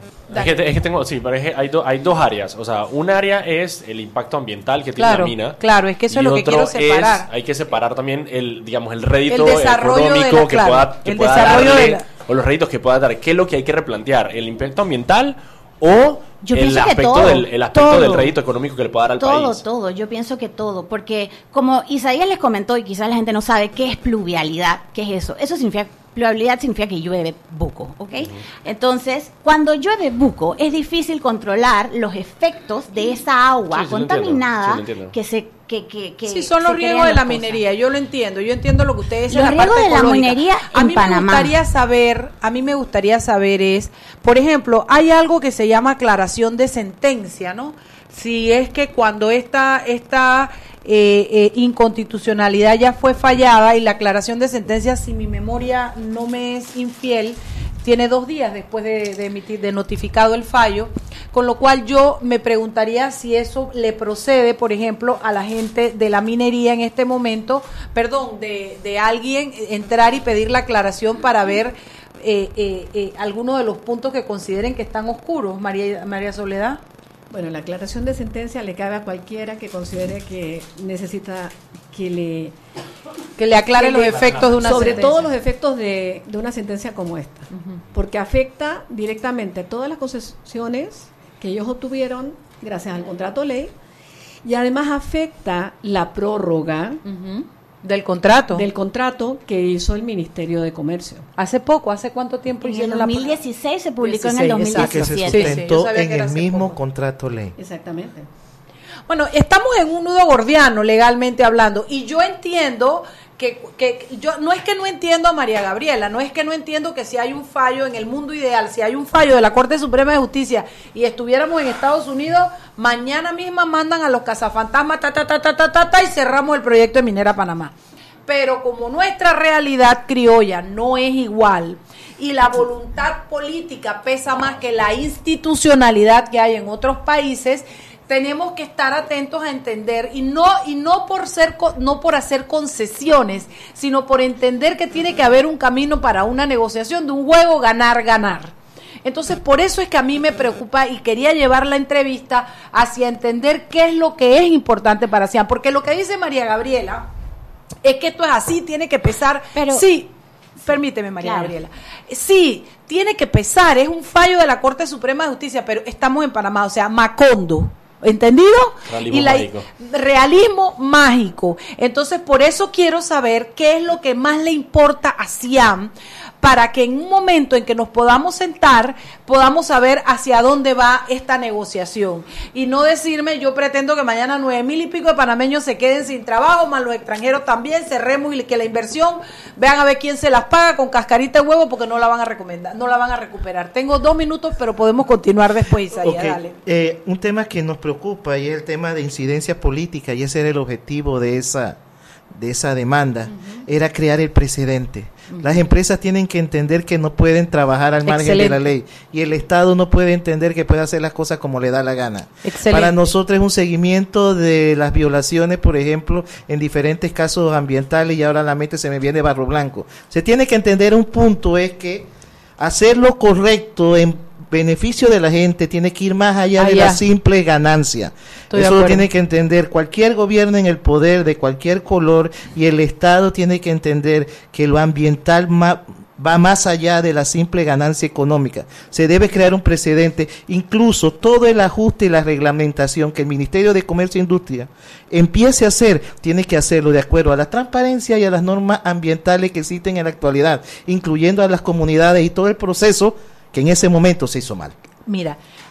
Es que, tengo, sí, pero hay, hay dos áreas. O sea, un área es el impacto ambiental que tiene la mina. Claro, es que eso es lo que quiero separar. hay que separar también el, digamos, el rédito económico que pueda, que darle, o los réditos que pueda dar. ¿Qué es lo que hay que replantear? ¿El impacto ambiental o el aspecto, del, el aspecto del rédito económico que le puede dar al país. Todo, todo, yo pienso que todo, porque como Isaías les comentó y quizás la gente no sabe qué es pluvialidad, qué es eso. Eso significa pluvialidad significa que llueve buco, ¿ok? Entonces, cuando llueve buco, es difícil controlar los efectos de esa agua contaminada que se que, que, que sí, son los riesgos de la minería, yo lo entiendo, yo entiendo lo que ustedes dicen. Los riesgos de la minería en a mí me gustaría saber, a mí me gustaría saber es, por ejemplo, hay algo que se llama aclaración de sentencia, ¿no? Si es que cuando esta, esta eh, eh, inconstitucionalidad ya fue fallada y la aclaración de sentencia, si mi memoria no me es infiel, tiene dos días después de, emitir, de notificado el fallo, con lo cual yo me preguntaría si eso le procede, por ejemplo, a la gente de la minería en este momento, perdón, de, de alguien entrar y pedir la aclaración para ver eh, eh, eh, algunos de los puntos que consideren que están oscuros, María, María Soledad. Bueno, la aclaración de sentencia le cabe a cualquiera que considere que necesita que le que le aclare los efectos de una sobre todo los efectos de, una sentencia como esta, porque afecta directamente todas las concesiones que ellos obtuvieron gracias al contrato ley y además afecta la prórroga del contrato. Del contrato que hizo el Ministerio de Comercio. Hace poco, ¿hace cuánto tiempo hicieron En el 2016 se publicó en el 2017. Que se sustentó en el mismo contrato ley. Exactamente. Bueno, estamos en un nudo gordiano legalmente hablando y yo entiendo que, que, yo no es que no entiendo a María Gabriela, no es que no entiendo que si hay un fallo en el mundo ideal, si hay un fallo de la Corte Suprema de Justicia y estuviéramos en Estados Unidos, mañana misma mandan a los cazafantasmas ta, ta, ta, ta, ta, ta, y cerramos el proyecto de Minera Panamá. Pero como nuestra realidad criolla no es igual y la voluntad política pesa más que la institucionalidad que hay en otros países, tenemos que estar atentos a entender y no y no por ser no por hacer concesiones, sino por entender que tiene que haber un camino para una negociación de un juego ganar ganar. Entonces, por eso es que a mí me preocupa y quería llevar la entrevista hacia entender qué es lo que es importante para Cian, porque lo que dice María Gabriela es que esto es así, tiene que pesar. Pero, sí, permíteme, María Gabriela. Sí, tiene que pesar, es un fallo de la Corte Suprema de Justicia, pero estamos en Panamá, o sea, Macondo. ¿Entendido? Realismo mágico. Realismo mágico. Entonces, por eso quiero saber qué es lo que más le importa a Siam para que en un momento en que nos podamos sentar, podamos saber hacia dónde va esta negociación. Y no decirme, yo pretendo que mañana nueve mil y pico de panameños se queden sin trabajo, más los extranjeros también, cerremos y que la inversión, vean a ver quién se las paga con cascarita de huevo porque no la van a recomendar, no la van a recuperar. Tengo dos minutos, pero podemos continuar después, Isaías, dale. Eh, un tema que nos preocupa y es el tema de incidencia política y ese era el objetivo de esa de esa demanda era crear el precedente. Las empresas tienen que entender que no pueden trabajar al margen de la ley y el Estado no puede entender que puede hacer las cosas como le da la gana. Para nosotros es un seguimiento de las violaciones, por ejemplo, en diferentes casos ambientales y ahora la mente se me viene barro blanco. Se tiene que entender un punto es que hacer lo correcto en beneficio de la gente tiene que ir más allá, de la simple ganancia. Eso lo tiene que entender cualquier gobierno en el poder de cualquier color y el Estado tiene que entender que lo ambiental va más allá de la simple ganancia económica. Se debe crear un precedente, incluso todo el ajuste y la reglamentación que el Ministerio de Comercio e Industria empiece a hacer, tiene que hacerlo de acuerdo a la transparencia y a las normas ambientales que existen en la actualidad, incluyendo a las comunidades y todo el proceso que en ese momento se hizo mal. Mira,